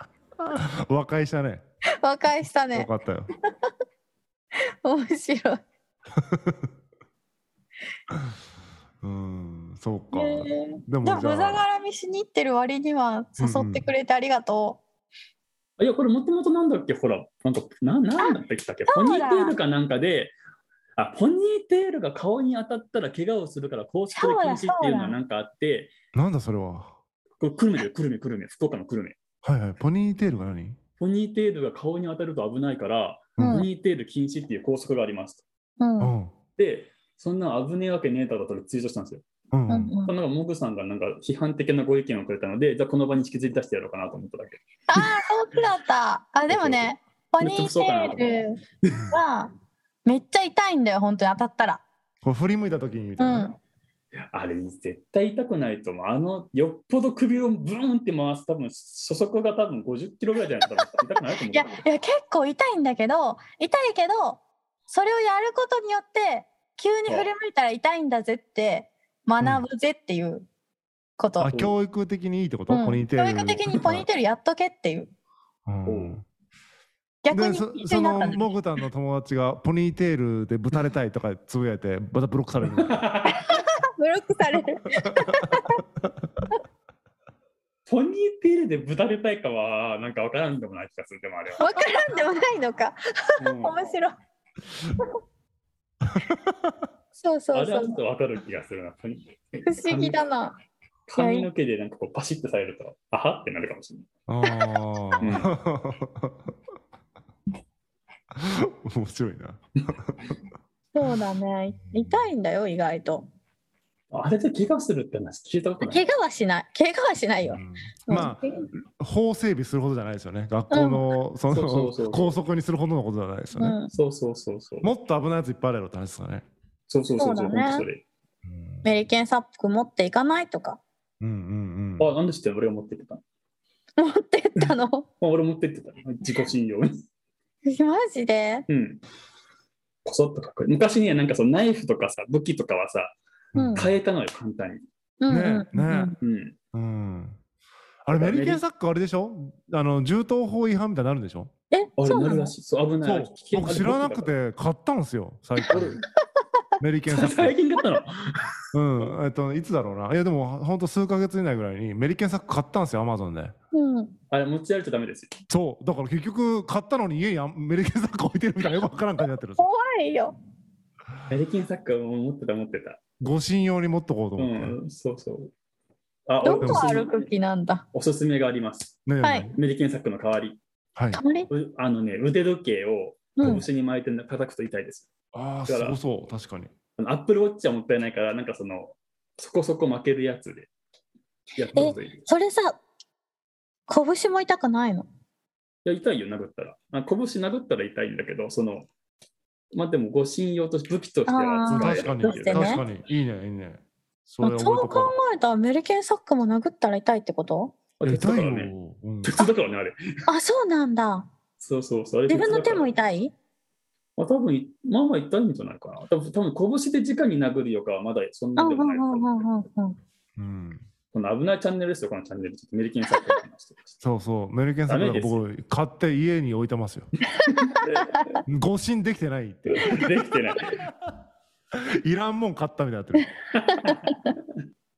和解したね。和解したねよかったよ。面白い、うん、そうか。ねででももじゃぶざがあ、らみしに行ってる割には誘ってくれてありがといや、これもともとなんだっけ、ほら、なんか、ななんだったっけ、ポニそうーだテールかなんかで、あ、ポニーテールが顔に当たったら怪我をするから公式で禁止っていうのがなんかあって、なんだそれは。これくるめだよ、くるめ、くるめ、福岡のくるめ。はいはい。ポニーテールが何ポニーテールが顔に当たると危ないから、う、うんポニーテール禁止っていう校則がありますと。うんううんん。で、そんな危ねえわけねえだろとツイートしたんですよ。うん。ううんんうんその中、モグさんがなんか批判的なご意見をくれたので、じゃあこの場に引きずり出してやろうかなと思っただけ。ああそうだったあでもねポニーテールはめっちゃ痛いんだよ本当に当たったらこう振り向いた時にみたういなね。んあれ絶対痛くないと思う。あの、よっぽど首をブーンって回す、多分初速が多分50キロぐらいじゃないと多分痛くないと思う。いやいや結構痛いんだけど痛いけどそれをやることによって急に振り向いたら痛いんだぜって学ぶぜっていうこと、あ、教育的にいいってことうんポニーテール。教育的にポニーテールやっとけっていううん。逆でにそ一緒そになったのんだモグタンの友達がポニーテールでぶたれたいとかつぶやいてまたブロック されるブロックされ る ポニーテールでぶたれたいかは、なんかわからんでもない気がする、でもあれは。わからんでもないのかうん 面 白いそうそあれうそはちょうっとわかる気がするな。ポニ不思議だな髪の毛でなんかこうパシッとされると、あはってなるかもしれない。あー面白いなそうだね。痛いんだよ、意外と。あれで怪我するって話聞いたことない。怪我はしない。怪我はしないよ。うんまあ法整備するほどじゃないですよね学校のそそうそうそうの校則にするほどのことじゃないですようねん、そうそうそうそう。もっと危ないやついっぱいあるやろって話ですかねそうそうそうそう。そうだね本当それメリケンサップ持っていかないとか。うんうんうんあ、なんで知ってんの俺が持ってってたの持ってった のあ俺持ってってた。自己信用に。マジでうん。こそっとかっこいい。昔にはなんかそのナイフとかさ、武器とかはさ、うん変えたのよ、簡単に。うんうんうねえんねうん。えうんあれメリケンサッカーあれでしょあの銃刀法違反みたいになるんでしょえあれ、そうなるならのしい。そう、危そなうい。危険僕知らなく。て買ったんですよ最あれ近メリケンサッカー最近買ったのうん、えっと、いつだろうな。いや、でも、ほんと数ヶ月以内ぐらいに、メリケンサック買ったんですよ、アマゾンで。うんあれ、持ち歩いちゃダメですよ。そう、だから結局、買ったのに家にあメリケンサック置いてるみたいな、よくわからん感じになってるんですよ怖いよ。メリキンサッカーも持ってた、持ってた。護身用に持っとこうとう思って。ん、そうそう。あどおこすすめ歩く気なんだ。おすすめがあります。ねえはい。メリケンサックの代わり。はい。鳥。うあのね、腕時計をうん。拳に巻いて叩くと痛いです。ああ、だからそうそう、確かに。あのアップルウォッチはもったいないから、なんかその、そこそこ負けるやつで。やったこといい。いそれさ、拳も痛くないの。や、痛いよ、殴ったら。あ拳殴ったら痛いんだけど、その、まあでも、護身用として武器としてはあー使え確かるに、っていうそ確うですねかに。いいね、いいね。そまれあ覚そうえと考こえたらメリケンサックも殴ったら痛いってことあう。鉄だ痛からいよね。。うん鉄だからね、あれ。あ、そうなんだ。そうそうそう。あれ自分の鉄だ手からも痛いまあ、多分いまあまあ痛いんじゃないかな。多分多分拳で直に殴るよりかはまだそんうなんでうんうもないとんう思う。んうんうん。うん。この危ないチャンネルですよ、このチャンネル。ちょっとメリケンサッカーの話とかしてそうそう、メリケンサッダクメでがす僕、買って家に置いてますよ。 護身できてないって。できてない。いらんもん買ったみたいになってる。